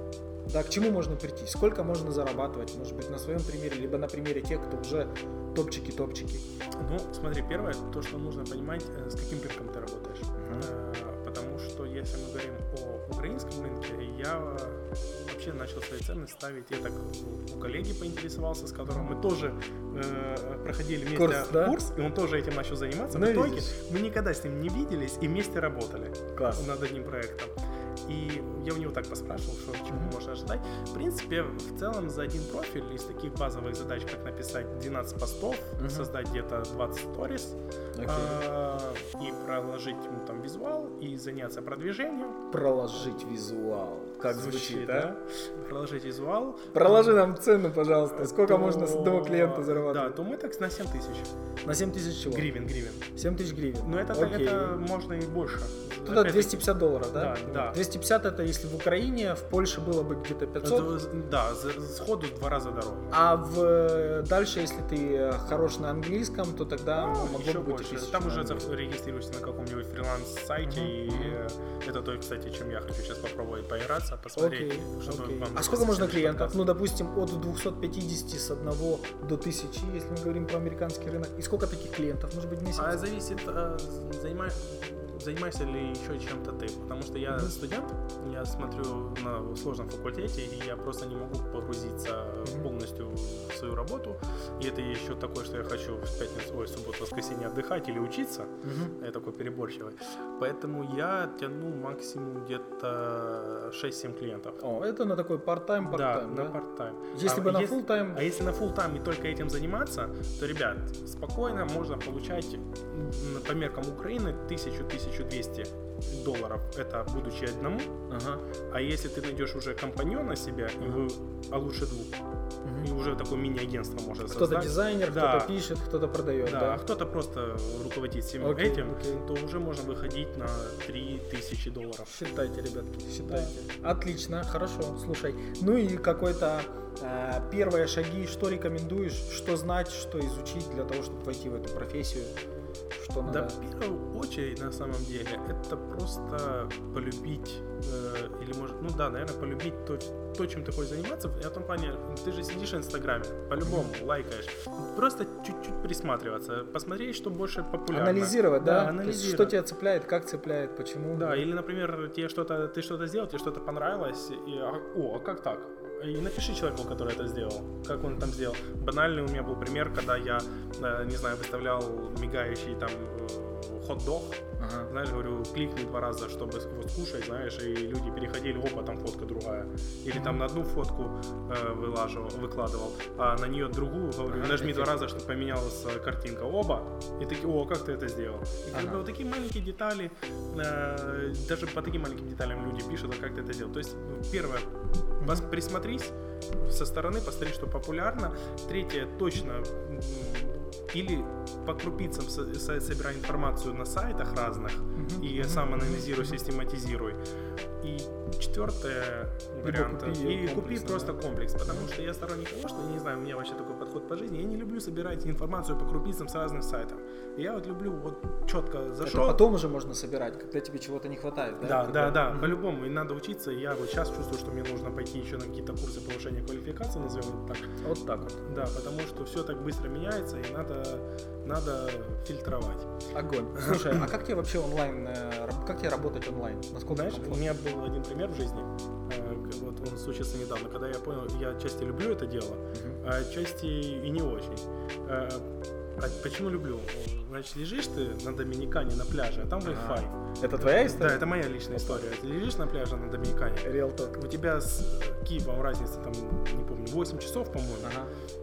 Да, к чему можно прийти? Сколько можно зарабатывать? Может быть, на своем примере, либо на примере тех, кто уже топчики-топчики. Ну, смотри, первое, то, что нужно понимать, э, с каким рынком ты работаешь. Э, Потому что если мы говорим о украинском рынке, я вообще начал свои цены ставить. Я так у коллеги поинтересовался, с которым мы тоже э, проходили вместе Курс, да? курс, и он тоже этим начал заниматься. Ну, в итоге видишь. мы никогда с ним не виделись и вместе работали Класс. над одним проектом. И я у него так поспрашивал, что чего можно ожидать. В принципе, в целом за один профиль из таких базовых задач, как написать 12 постов, Мгм. создать где-то 20 сторис, Окей. а, и проложить ему там визуал, и заняться продвижением. Проложить визуал. Как звучит, а? Проложить визуал. Проложи нам цену, пожалуйста. Сколько то- можно с одного клиента Да, зарабатывать? то мы так на 7 тысяч. На 7 тысяч чего? Гривен, гривен. 7 тысяч гривен. Но это, Окей. это можно и больше. Туда Опять-таки, 250 долларов, да? Да, да. 250 это если в Украине, в Польше было бы где-то 500. это, да, сходу в два раза дороже. А в э, дальше, если ты э, хорош на английском, то тогда Ну, могло еще бы быть больше. 1000 Там уже регистрируешься на каком-нибудь фриланс-сайте, и э, это то, кстати, чем я хочу сейчас попробовать поиграться, посмотреть, Окей, чтобы окей. вам А сколько можно клиентов? подкаст. Ну, допустим, от 250 с 1 до 1000, если мы говорим про американский рынок. И сколько таких клиентов может быть в месяц? А зависит, э, занима- занимаешься ли еще чем-то ты. Потому что я студент, я смотрю на сложном факультете, и я просто не могу погрузиться полностью в свою работу. И это еще такое, что я хочу в пятницу, ой, субботу, воскресенье отдыхать или учиться. Мгм. Я такой переборчивый. Поэтому я тяну максимум где-то 6-7 клиентов. О, это на такой part-time, Да, part-time, на да? part-time. Если А бы на если- full-time, А если на full тайм и только этим заниматься, то, ребят, спокойно можно получать по меркам Украины 1000-1200 долларов. Это будучи одному. ага. А если ты найдешь уже компаньона себя, и вы, а лучше двух, Мгм. и уже такое мини-агентство можно кто-то создать. дизайнер, Да. кто-то пишет, кто-то продает, Да, да? а кто-то просто руководит всем Окей, этим, окей. то уже можно выходить на 3000 долларов. Считайте, ребятки, считайте. Отлично, хорошо. Слушай, ну и какой-то э, первые шаги, что рекомендуешь, что знать, что изучить для того, чтобы войти в эту профессию? Что Да, надо? в первую очередь, на самом деле, это просто полюбить, э, или может, ну да, наверное, полюбить то, то, чем ты хочешь заниматься. В этом плане, ты же сидишь в Инстаграме, по-любому лайкаешь. Просто чуть-чуть присматриваться, посмотреть, что больше популярно. Анализировать, да? Да, анализировать. что тебя цепляет, как цепляет, почему? Да, или, например, тебе что-то, ты что-то сделал, тебе что-то понравилось, и, а, о, а как так? И напиши человеку, который это сделал, как он там сделал. Банальный у меня был пример, когда я, э, не знаю, выставлял мигающий там э, хот-дог, Ага. Знаешь, говорю, кликни два раза, чтобы вот скушать, знаешь, и люди переходили, опа, там фотка другая. Или там на одну фотку э, вылаживал, выкладывал, а на нее другую, говорю, Ага, нажми два раза, чтобы поменялась э, картинка. Оба. И такие, о, как ты это сделал? И как Ага. бы вот такие маленькие детали, э, даже по таким маленьким деталям люди пишут, а как ты это сделал. То есть, первое, пос- присмотрись со стороны, посмотри, что популярно. Третье, точно или по крупицам со- со- собирай информацию на сайтах разных и мгм, сам анализируй, систематизируй. И четвертое вариант. и купи комплексно, просто да. комплекс, потому что я сторонник того, что, я не знаю, у меня вообще такой подход по жизни, я не люблю собирать информацию по крупицам с разных сайтов. Я вот люблю вот четко Это зашел. потом уже можно собирать, когда тебе чего-то не хватает, да? Да, да, да, Мгм. по-любому. И надо учиться. Я вот сейчас чувствую, что мне нужно пойти еще на какие-то курсы повышения квалификации, назовем это так. Вот так вот. Да, потому что все так быстро меняется, и надо, надо фильтровать. Огонь. Слушай, а как тебе вообще онлайн, э, как тебе работать онлайн? Насколько Знаешь, у меня был один пример в жизни, э, вот он случился недавно, когда я понял, я отчасти люблю это дело, а отчасти и не очень. Э, а почему люблю? Значит, лежишь ты на Доминикане на пляже, а там. Wi-Fi. Это твоя история? Да, это моя личная история. Ты лежишь на пляже на Доминикане, Real talk. у тебя с Киевом разница, там, не помню, 8 часов, по-моему, Ага.